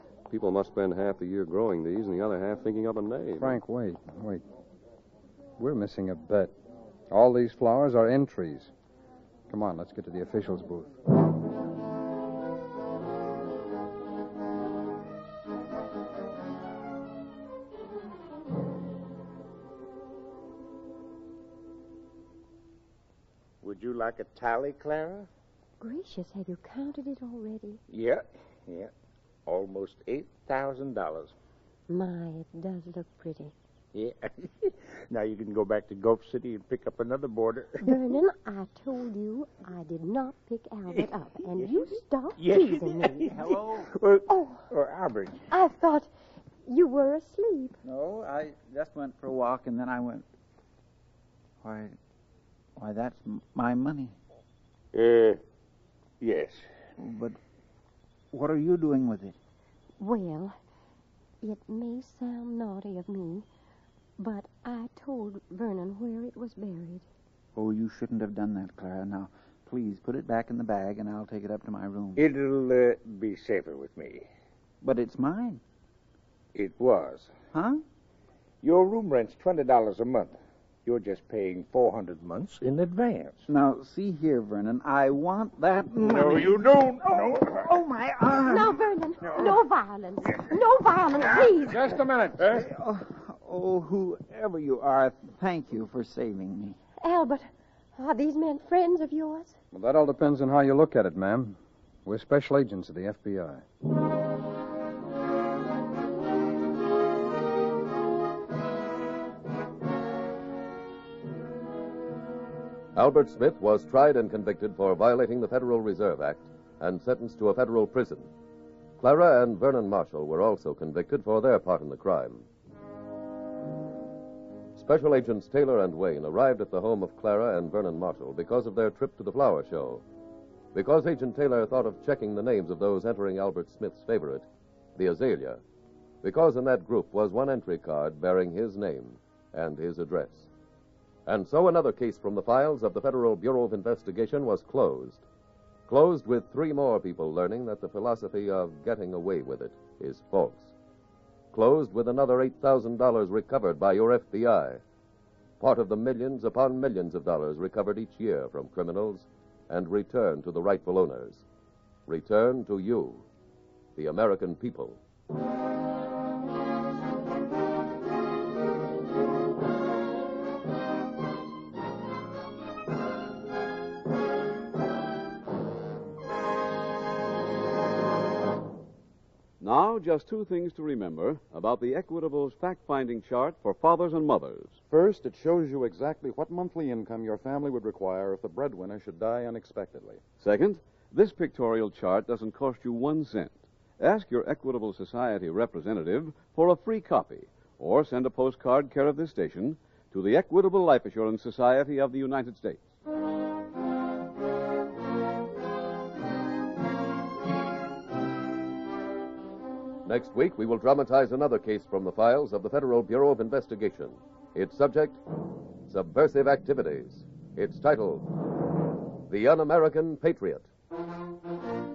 People must spend half the year growing these and the other half thinking up a name. Frank, wait, wait. We're missing a bet. All these flowers are entries. Come on, let's get to the officials' booth. Would you like a tally, Clara? Gracious, have you counted it already? Yeah, yeah. Almost $8,000. My, it does look pretty. Yeah. now you can go back to Gulf City and pick up another boarder. Vernon, I told you I did not pick Albert up, and you stopped Yes, you teasing me. Hello? Well, oh. Albert. I thought you were asleep. No, I just went for a walk, and then I went. Why, why, that's m- my money. Uh, yes. But what are you doing with it? Well, it may sound naughty of me, but I told Vernon where it was buried. Oh, you shouldn't have done that, Clara. Now, please put it back in the bag, and I'll take it up to my room. It'll uh, be safer with me. But it's mine, It was. huh? Your room rent's $20 a month. You're just paying 400 months in advance. Now, see here, Vernon. I want that money. No, you don't. No. Oh, my arm. No, Vernon, no, violence. No violence, please. Just a minute. Oh, whoever you are, thank you for saving me. Albert, are these men friends of yours? Well, that all depends on how you look at it, ma'am. We're special agents of the FBI. Albert Smith was tried and convicted for violating the Federal Reserve Act and sentenced to a federal prison. Clara and Vernon Marshall were also convicted for their part in the crime. Special Agents Taylor and Wayne arrived at the home of Clara and Vernon Marshall because of their trip to the flower show. Because Agent Taylor thought of checking the names of those entering Albert Smith's favorite, the Azalea, because in that group was one entry card bearing his name and his address. And so another case from the files of the Federal Bureau of Investigation was closed. Closed with three more people learning that the philosophy of getting away with it is false. Closed with another $8,000 recovered by your FBI. Part of the millions upon millions of dollars recovered each year from criminals and returned to the rightful owners. Returned to you, the American people. Now, just two things to remember about the Equitable's fact finding chart for fathers and mothers. First, it shows you exactly what monthly income your family would require if the breadwinner should die unexpectedly. Second, this pictorial chart doesn't cost you one cent. Ask your Equitable Society representative for a free copy or send a postcard care of this station to the Equitable Life Assurance Society of the United States. Next week, we will dramatize another case from the files of the Federal Bureau of Investigation. Its subject, Subversive Activities. Its title, The Un American Patriot.